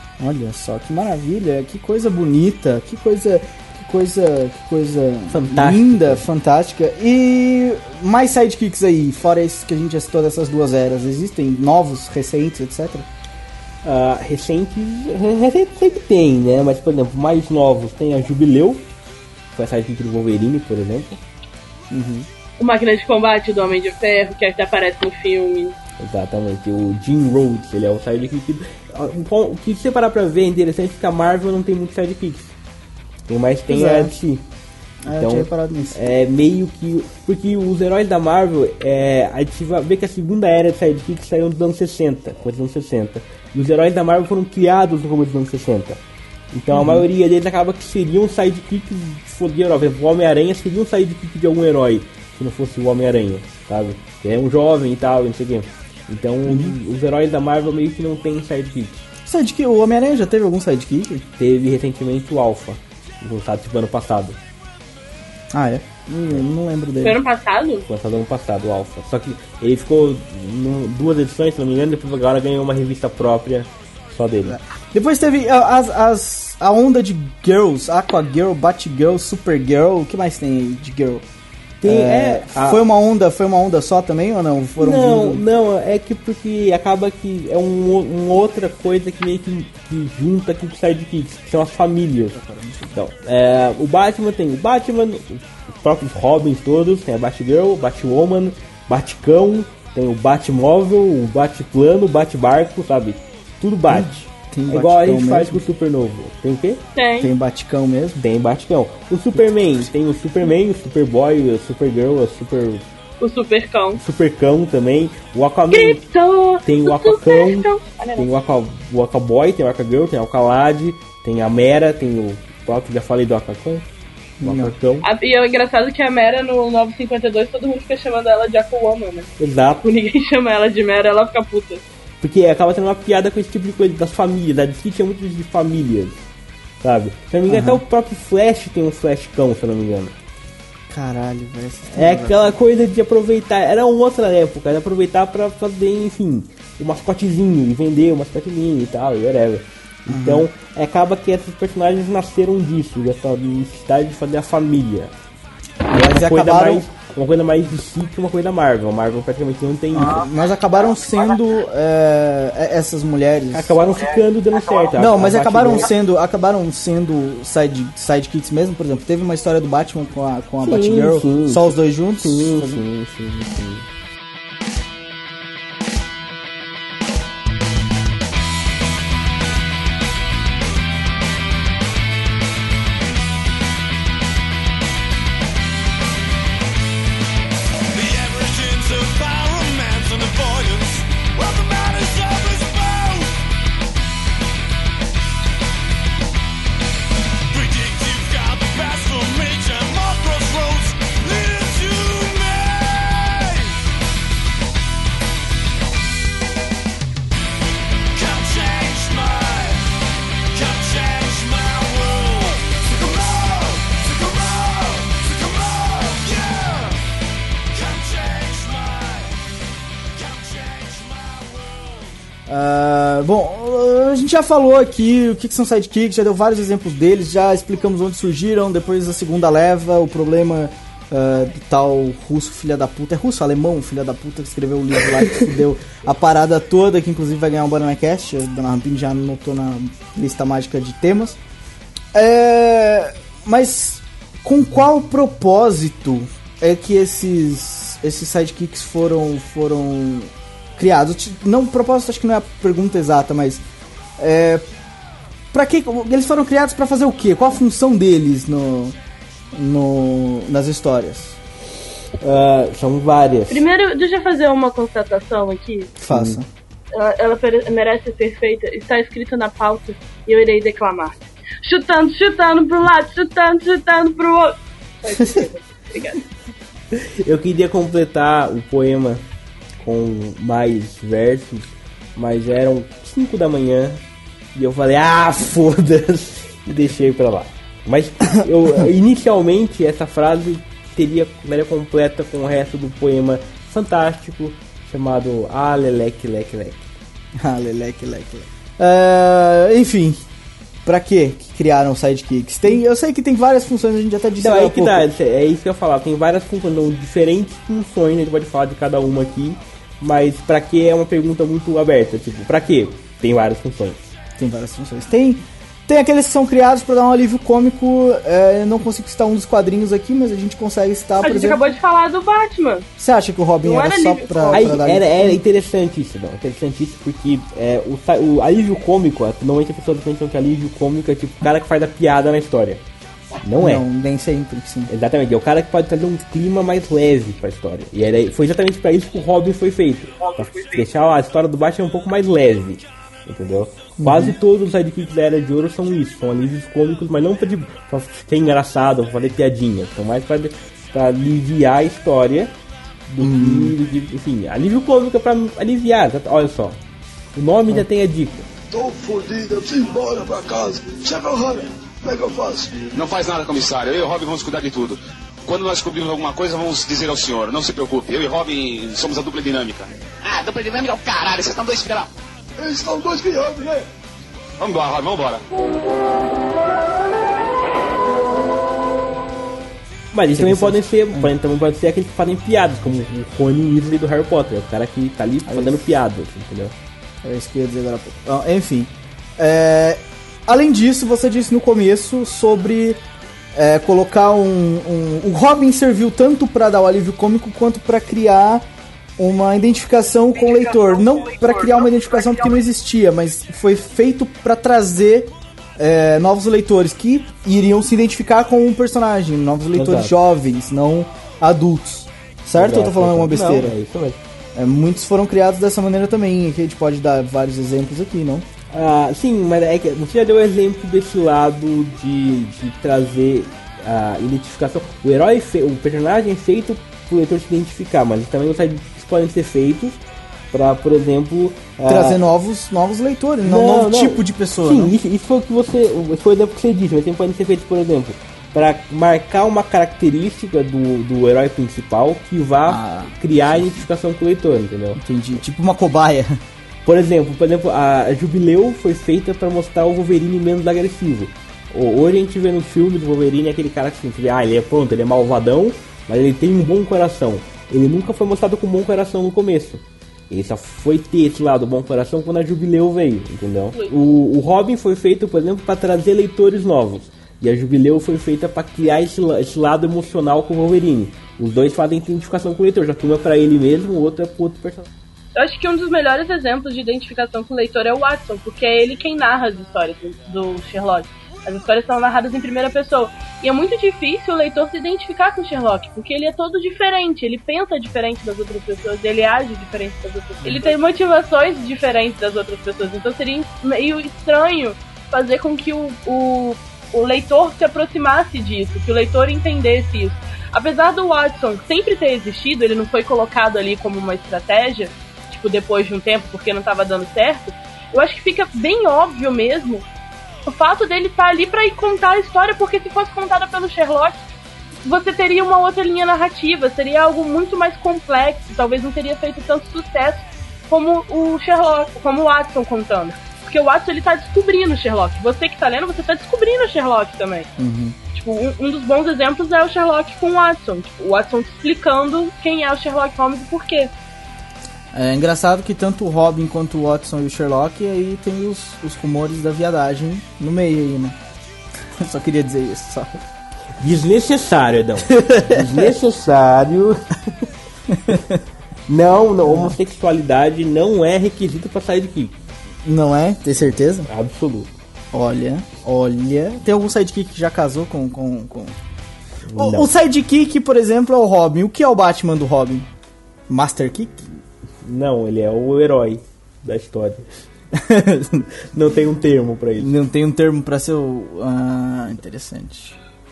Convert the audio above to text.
Olha só, que maravilha, que coisa bonita, que coisa, que coisa, que coisa Fantástica. linda, fantástica. E mais sidekicks aí, fora esses que a gente já citou dessas duas eras, existem novos, recentes, etc? Ah, recentes, re- recentes sempre tem, né? Mas, por exemplo, mais novos tem a Jubileu, que foi a sidekick do Wolverine, por exemplo. O Máquina de Combate do Homem de Ferro, que até aparece no filme. Exatamente, o Jim Rhodes, ele é o sidekick. Ah, O que você parar pra ver é interessante que a Marvel não tem muitos sidekicks. Tem mais tem é. a DC. Ah, eu Então, tinha reparado nisso. É meio que. Porque os heróis da Marvel, é, a gente vai ver que a segunda era de sidekicks saiu nos anos 60, coisa dos anos 60. E os heróis da Marvel foram criados no começo dos anos 60. Então Uhum. a maioria deles acaba que seriam sidekicks de herói. Por exemplo, o Homem-Aranha seria um sidekick de algum herói, se não fosse o Homem-Aranha, sabe? Que é um jovem e tal, não sei o quê. Então Uhum. os, os heróis da Marvel meio que não tem sidekick. Sidekick, o Homem-Aranha já teve algum sidekick? Teve recentemente o Alpha, lançado tipo ano passado. Ah, é? Hum, não lembro Foi dele. ano passado? lançado ano passado, o Alpha. Só que ele ficou em duas edições, se não me engano, depois agora ganhou uma revista própria só dele. Depois teve a- as, as, a onda de girls, Aqua Girl, Batgirl, Supergirl, o que mais tem de girl? Tem, é, a- Foi uma onda, foi uma onda só também ou não? Foram não, vindo- não, é que porque acaba que é um, uma outra coisa que meio que, que junta com o sidekicks, que são as famílias. Então, é, o Batman tem o Batman, os próprios Robins todos, tem a Batgirl, Batwoman, Batcão, tem o Batmóvel, o Batplano, o Batbarco, sabe? Tudo bate. Tem é igual a gente faz mesmo? com o Supernovo. Tem o quê? Tem. Tem Baticão mesmo? Tem Batcão. O Superman, tem o Superman, o Superboy, o Supergirl, o Super O Supercão. Supercão também. O Aquaman tem o o Aquacão, tem o, Aqua, o Aquaboy, tem o Aquagirl, tem o Aqualad, tem a Mera, tem o próprio, já falei do. O. Aquacão. A- E é engraçado que a Mera no 952 todo mundo fica chamando ela de Aquawoman, né? Exato. Ninguém chama ela de Mera, ela fica puta. Porque acaba sendo uma piada com esse tipo de coisa das famílias. A DC tinha muito de famílias. Sabe? Se eu não me engano, até o próprio Flash tem um Flashcão, se eu não me engano. Caralho, velho. É razão. aquela coisa de aproveitar, era uma outra época, era aproveitar pra fazer, enfim, o mascotezinho e vender o mascotezinho e tal, e whatever. Então, acaba que esses personagens nasceram disso, dessa necessidade de fazer a família. Mas coisa acabaram, mais- uma coisa mais DC que uma coisa da Marvel. A Marvel praticamente não tem isso. Mas acabaram sendo é, é, essas mulheres. Acabaram ficando dando certo. Não, A- mas a acabaram sendo, acabaram sendo side, sidekicks mesmo, por exemplo. Teve uma história do Batman com a, com a Sim, Batgirl, sim. só os dois juntos. Sim, sim, sim, sim. Já falou aqui o que, que são sidekicks, já deu vários exemplos deles, já explicamos onde surgiram, depois da segunda leva, o problema ah, do tal russo filha da puta. É russo, alemão filha da puta que escreveu o livro lá que deu a parada toda, que inclusive vai ganhar um Banana Cast. A Dona Rampini já anotou na lista mágica de temas. É, mas com qual propósito é que esses, esses sidekicks foram, foram criados? Não, propósito acho que não é a pergunta exata, mas é, para que eles foram criados para fazer o quê? Qual a função deles no, no nas histórias? Ah, são várias. Primeiro, deixa eu fazer uma constatação aqui. Faça. Ela, ela pere- merece ser feita. Está escrito na pauta e eu irei declamar. Chutando, chutando pro lado, chutando, chutando pro outro. Obrigada. Eu queria completar o poema com mais versos, mas eram 5 da manhã e eu falei, ah, foda-se, e deixei pra lá. Mas eu inicialmente essa frase teria teria completa com o resto do poema fantástico chamado Ah, Leleque, Leque, Leque. Ah, leleque, leque, leque. É, enfim, pra quê que criaram sidekicks? Tem, eu sei que tem várias funções, a gente até disse aí há que pouco. dá, é isso que eu ia falar. Tem várias funções, não, diferentes funções, a gente pode falar de cada uma aqui. Mas pra que é uma pergunta muito aberta. Tipo, pra quê? Tem várias funções. Tem várias funções. Tem, tem aqueles que são criados pra dar um alívio cômico. é, eu não consigo citar um dos quadrinhos aqui, mas a gente consegue citar, A por gente exemplo. acabou de falar do Batman. Você acha que o Robin Não era, era só pra. Aí, pra dar era, era interessante isso, não. Interessante isso porque é, o, o alívio cômico, é, normalmente as pessoas pensam que alívio cômico é tipo o cara que faz a piada na história. Não é. Não, nem sempre, sim. Exatamente, é o cara que pode trazer um clima mais leve pra história. E era, foi exatamente pra isso que o Robin foi feito. Pra deixar a história do Batman um pouco mais leve. Entendeu? Quase todos os sidekicks da Era de Ouro são isso, são alívios cômicos, mas não pra, de, pra ser engraçado, pra fazer piadinha. São mais pra, pra aliviar a história do que. do que- Enfim, alívio cômico é pra aliviar. tá- Olha só. O nome já tem a dica. Tô fodido, eu preciso embora pra casa. Chefe O'Hara, como é que eu faço? Não faz nada, comissário. Eu e o Robin vamos cuidar de tudo. Quando nós descobrirmos alguma coisa, vamos dizer ao senhor. Não se preocupe. Eu e Robin somos a dupla dinâmica. Ah, dupla dinâmica é o caralho, vocês estão dois filha da... Eles estão dois criados, né? Vamos embora, Robin, vamos embora. Mas eles também podem ser, podem, também podem ser aqueles que fazem piadas, como o Rony Weasley do Harry Potter, o cara que tá ali fazendo piadas, entendeu? É isso que eu ia dizer agora há pouco. Ah, enfim. É, além disso, você disse no começo sobre é, colocar um, um- O Robin serviu tanto pra dar o alívio cômico quanto pra criar uma identificação com o leitor. Não pra criar uma identificação porque não existia, mas foi feito pra trazer é, novos leitores que iriam se identificar com um personagem. Novos leitores Exato. jovens, não adultos. Certo? Ou eu tô falando alguma besteira? Não, é isso mesmo. É, muitos foram criados dessa maneira também. Aqui a gente pode dar vários exemplos aqui, não? Ah, sim, mas é que você já deu exemplo desse lado de, de trazer a identificação. O herói, fe- o personagem é feito pro leitor se identificar, mas também os sites podem ser feitos pra, por exemplo, ah, Trazer novos, novos leitores, não, Não, novo não. tipo de pessoa. Sim, não? isso, isso foi o que você. Foi o exemplo que você disse, mas também podem ser feitos, por exemplo, para marcar uma característica do, do herói principal que vá Ah, criar a identificação com o leitor, entendeu? Entendi. Tipo uma cobaia. Por exemplo, por exemplo, a Jubileu foi feita para mostrar o Wolverine menos agressivo. Hoje a gente vê no filme do Wolverine aquele cara que assim, ah, ele é pronto, ele é malvadão, mas ele tem um bom coração. Ele nunca foi mostrado com bom coração no começo. Ele só foi ter esse lado bom coração quando a Jubileu veio, entendeu? O, o Robin foi feito, por exemplo, para trazer leitores novos. E a Jubileu foi feita para criar esse, esse lado emocional com o Wolverine. Os dois fazem identificação com o leitor, já que um é pra ele mesmo, o outro é pro outro personagem. Eu acho que um dos melhores exemplos de identificação com o leitor é o Watson, porque é ele quem narra as histórias do, do Sherlock. As histórias são narradas em primeira pessoa. E é muito difícil o leitor se identificar com Sherlock, porque ele é todo diferente, ele pensa diferente das outras pessoas, ele age diferente das outras pessoas. Ele tem motivações diferentes das outras pessoas, então seria meio estranho fazer com que o, o, o leitor se aproximasse disso, que o leitor entendesse isso. Apesar do Watson sempre ter existido, ele não foi colocado ali como uma estratégia, tipo, depois de um tempo, porque não tava dando certo, eu acho que fica bem óbvio mesmo o fato dele estar ali pra ir contar a história, porque se fosse contada pelo Sherlock, você teria uma outra linha narrativa, seria algo muito mais complexo, talvez não teria feito tanto sucesso como o Sherlock, como o Watson contando. Porque o Watson ele tá descobrindo o Sherlock. Você que tá lendo, você tá descobrindo o Sherlock também. Tipo, um, um dos bons exemplos é o Sherlock com o Watson. Tipo, o Watson explicando quem é o Sherlock Holmes e por quê. É engraçado que tanto o Robin quanto o Watson e o Sherlock aí tem os, os rumores da viadagem no meio aí, né? Só queria dizer isso, só. Desnecessário, Edão. Desnecessário. não, não, homossexualidade não é requisito pra sair daqui. Não é? Tem certeza? Absoluto. Olha, olha. Tem algum sidekick que já casou com. com, com... O, o sidekick, por exemplo, é o Robin. O que é o Batman do Robin? Master Kick? Não, ele é o herói da história. Não tem um termo pra isso. Não tem um termo pra ser o. Ah, interessante.